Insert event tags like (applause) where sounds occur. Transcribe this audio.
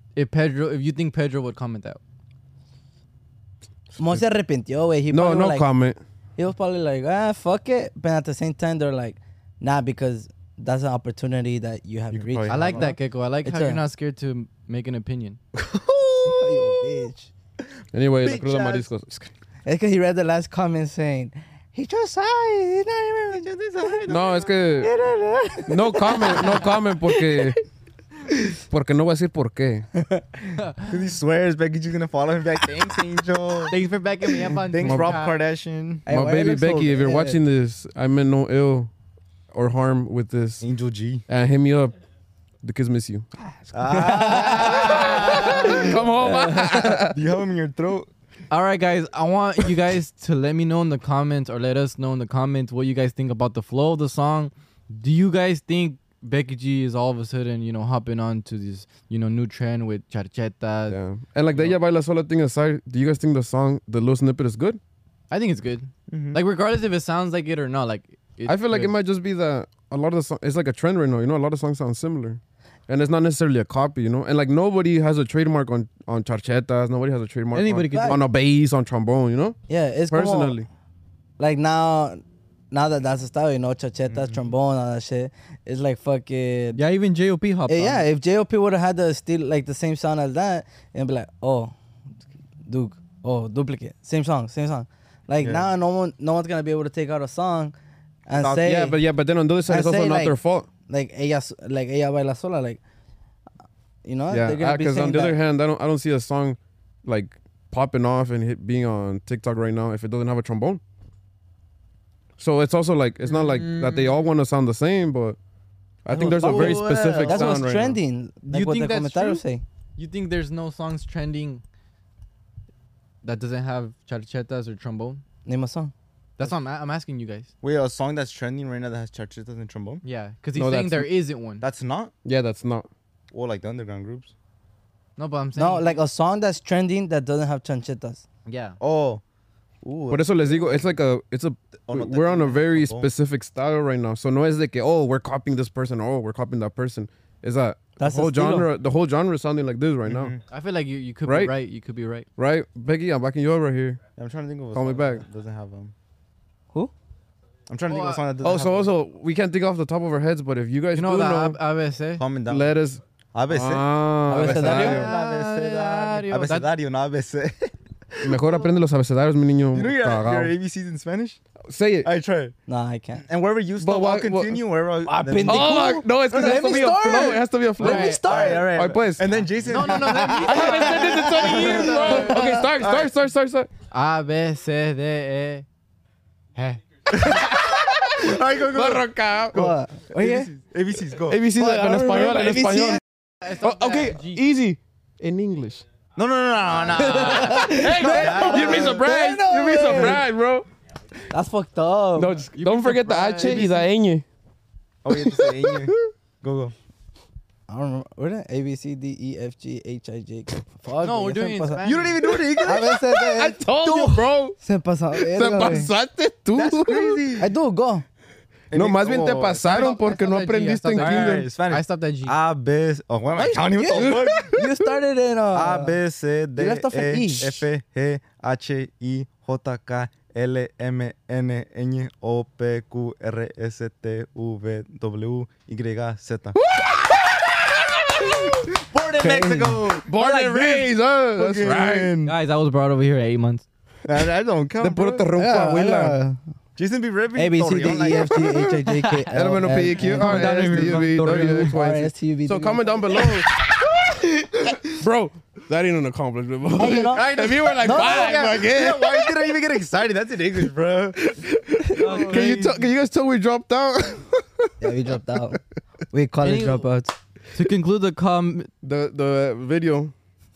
if Pedro, if you think Pedro would comment that. Mo se arrepintió, güey. He No, probably no was like, comment. He was probably like, ah, fuck it. But at the same time, they're like, nah, because that's an opportunity that you haven't reached. probably I like that, Keiko. I like It's how you're a- not scared to m- make an opinion. Oh, you bitch. Anyway, la cruda mariscos. Just kidding. It's because he read the last comment saying, he just saw it. He's not even. (laughs) No, es que no comment, no comment porque porque no voy a decir por qué. Because he swears Becky G's gonna follow him (laughs) back. Thanks, Angel. Thanks for backing me up on Thanks, TikTok. Rob Kardashian. Hey, My why it baby looks so Becky, if you're red? watching this, I meant no ill or harm with this. Angel G. And hit me up. The kids miss you. (laughs) Come home. Do you have him in your throat? All right, guys. I want you guys (laughs) to let me know in the comments or let us know in the comments what you guys think about the flow of the song. Do you guys think Becky G is all of a sudden, you know, hopping on to this, you know, new trend with charcheta? Yeah. And like the Ya Baila Sola thing aside, do you guys think the song, the little snippet is good? I think it's good. Like regardless if it sounds like it or not, like it's I feel like it good. might just be that a lot of the song, it's like a trend right now. You know, a lot of songs sound similar, and it's not necessarily a copy. You know, and like nobody has a trademark on on charchetas. Nobody has a trademark. Anybody on, can do on a bass, on trombone. You know, Yeah, it's como- personally, like now, now that that's the style, you know, chachetas, Mm-hmm. trombone, all that shit. It's like fucking. Yeah, even JOP hopped Eh, on. yeah, if JOP would have had the still like the same sound as that, and be like, oh, Duke, oh, duplicate, same song, same song. Like now, no one, no one's gonna be able to take out a song and say, yeah. But yeah, but then on the other side, I it's also say, not their like- fault. like ella, s- like ella baila sola, like, you know, they're Yeah, gonna be because on saying the other that. hand, I don't I don't see a song like popping off and hit being on TikTok right now if it doesn't have a trombone. So it's also like it's not like that Mm. they all want to sound the same, but I think That's there's a what- very specific Oh, That's sound what's right now. trending. Like You what think the that's comentarios true? say. You think there's no songs trending that doesn't have charchetas or trombone? Name a song. That's what I'm, a- I'm asking you guys. Wait, a song that's trending right now that has charchetas and trombone? Yeah, because he's No, saying that's- there isn't one. That's not. Yeah, that's not. Or like the underground groups. No, but I'm saying No, like a song that's trending that doesn't have chanchetas. yeah. Oh. Ooh. Por eso les digo, it's like a it's a Oh, no, we're on a that's- very trombone. specific style right now. So no es de que oh we're copying this person or oh we're copying that person. Is that That's the the whole estilo. genre? The whole genre is sounding like this right now, I feel like you, you could be Right? right. You could be right. right? Becky, I'm backing you up right here. I'm trying to think of a Call me song back. that doesn't have um. Who? I'm trying to think of Oh, a song that doesn't Oh, have so um, also we can't think off the top of our heads, but if you guys You know do that know, ab- ABC? Comment down. let us ABC. Ah, Abecedario. Abecedario. Abecedario. Abecedario, no (laughs) ABC. Mejor aprende los abecedarios, mi niño. You know your, Cagao. your ABCs in Spanish? Say it. I try it. Nah, I can't. And wherever you stop, why- I'll continue. Wherever I, pendejo. oh, no, it's because it has to Let me be a start. flow. It has to be a flow. Let (laughs) me Alright. start. All right, all Alright, pues. And then Jason. (laughs) No, no, no. (laughs) let me- I haven't said this in 20 years, bro. Okay, start, start, start, start, start. A B C D E. Hey. all right, go, go. go. Perro, cabrón. What? Oye, ABCs, ABCs, go. ABC en español, en español. Oh, Okay, easy. In English. No, no, no, no, (laughs) no. Hey, man, you'd be surprised. No You'd be way. surprised, bro. that's fucked up. No, just- don't forget the H y the ñ. oh, you have to say English. Go, go. I don't remember. What is it? A B C D E F G H I J. K. Fuck. No, we're doing it in Spanish. You don't even do it in A (laughs) English? veces I de- told you, bro. se pasa. Te verga, güey. pasaste tú. That's crazy. I do go. No, más bien te Oh, pasaron porque no I stopped at aprendiste G, I en stopped at G. kinder. Alright, Spanish. I stopped at G. A, B, C. Oh, what am I counting? What the fuck? You started in uh, A B C D you left off an E E. F G H I J K L M N N O P Q R S T V W Y Z. Born in Mexico. Born Like and this. raised, huh? That's right. Fucking- Guys, I was brought over here at eight months. Man, I don't count. De puro bro. te ronco, abuela. Jason be ripping. A B C D E (laughs) F G H I J K L Elemento M, PQ, N, E R, S, T, U, V, W, X, R, Y, S, Z. T, U, V, So W. comment down below. (laughs) Bro, that ain't an accomplishment. bro. you know- Right, if you were like five, yeah, like, yeah. yeah, (laughs) why did I even get excited? That's in English, bro. Can you tell? Can you guys tell we dropped out? (laughs) Yeah, we dropped out. We college Anyway. dropouts. To conclude the (laughs) com, the the video.